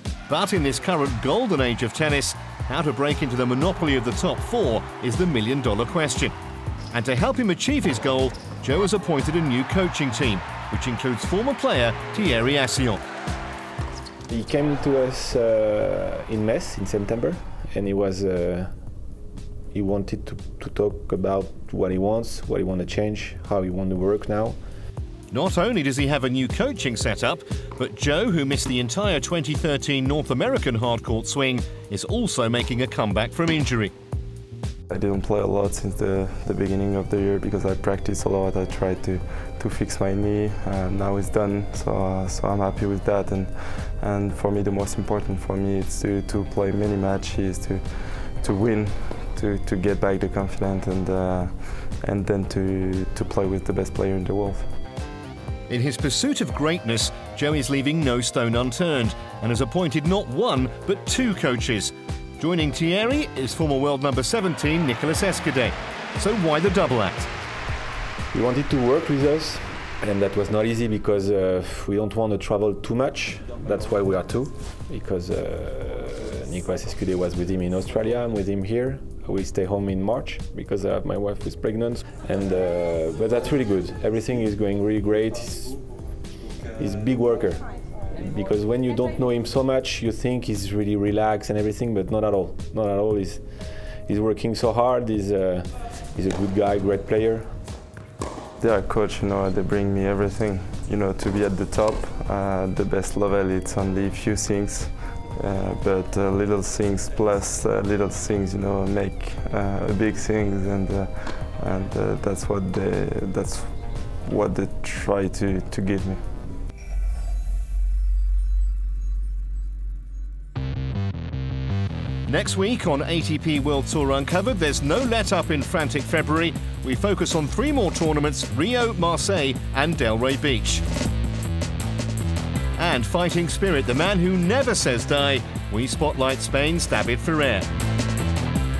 But in this current golden age of tennis, how to break into the monopoly of the top four is the million dollar question. And to help him achieve his goal, Jo has appointed a new coaching team, which includes former player Thierry Ascione. He came to us uh, in Metz in September, and he was uh, he wanted to, to talk about what he wants, what he want to change, how he want to work now. Not only does he have a new coaching setup, but Jo, who missed the entire 2013 North American hardcourt swing, is also making a comeback from injury. I didn't play a lot since the, the beginning of the year because I practiced a lot. I tried to, to fix my knee and now it's done, so, uh, so I'm happy with that. And, and for me, the most important for me is to, to play many matches, to, to win, to, to get back the confidence and, uh, and then to, to play with the best player in the world. In his pursuit of greatness, Jo is leaving no stone unturned and has appointed not one but two coaches. Joining Thierry is former world number 17 Nicolas Escudé. So why the double act? He wanted to work with us and that was not easy because uh, we don't want to travel too much. That's why we are two, because uh, Nicolas Escudé was with him in Australia, I'm with him here we stay home in March because uh, my wife is pregnant, and uh, but that's really good. Everything is going really great. He's, he's a big worker because when you don't know him so much, you think he's really relaxed and everything, but not at all. Not at all. He's he's working so hard. He's uh, he's a good guy, great player. They are coach, you know, they bring me everything. You know, to be at the top, uh, the best level, it's only a few things. Uh, but uh, little things plus uh, little things, you know, make big things, and and that's what they that's what they try to to give me. Next week on ATP World Tour Uncovered, there's no let up in frantic February. We focus on three more tournaments Rio, Marseille, and Delray Beach and fighting spirit, the man who never says die, we spotlight Spain's David Ferrer.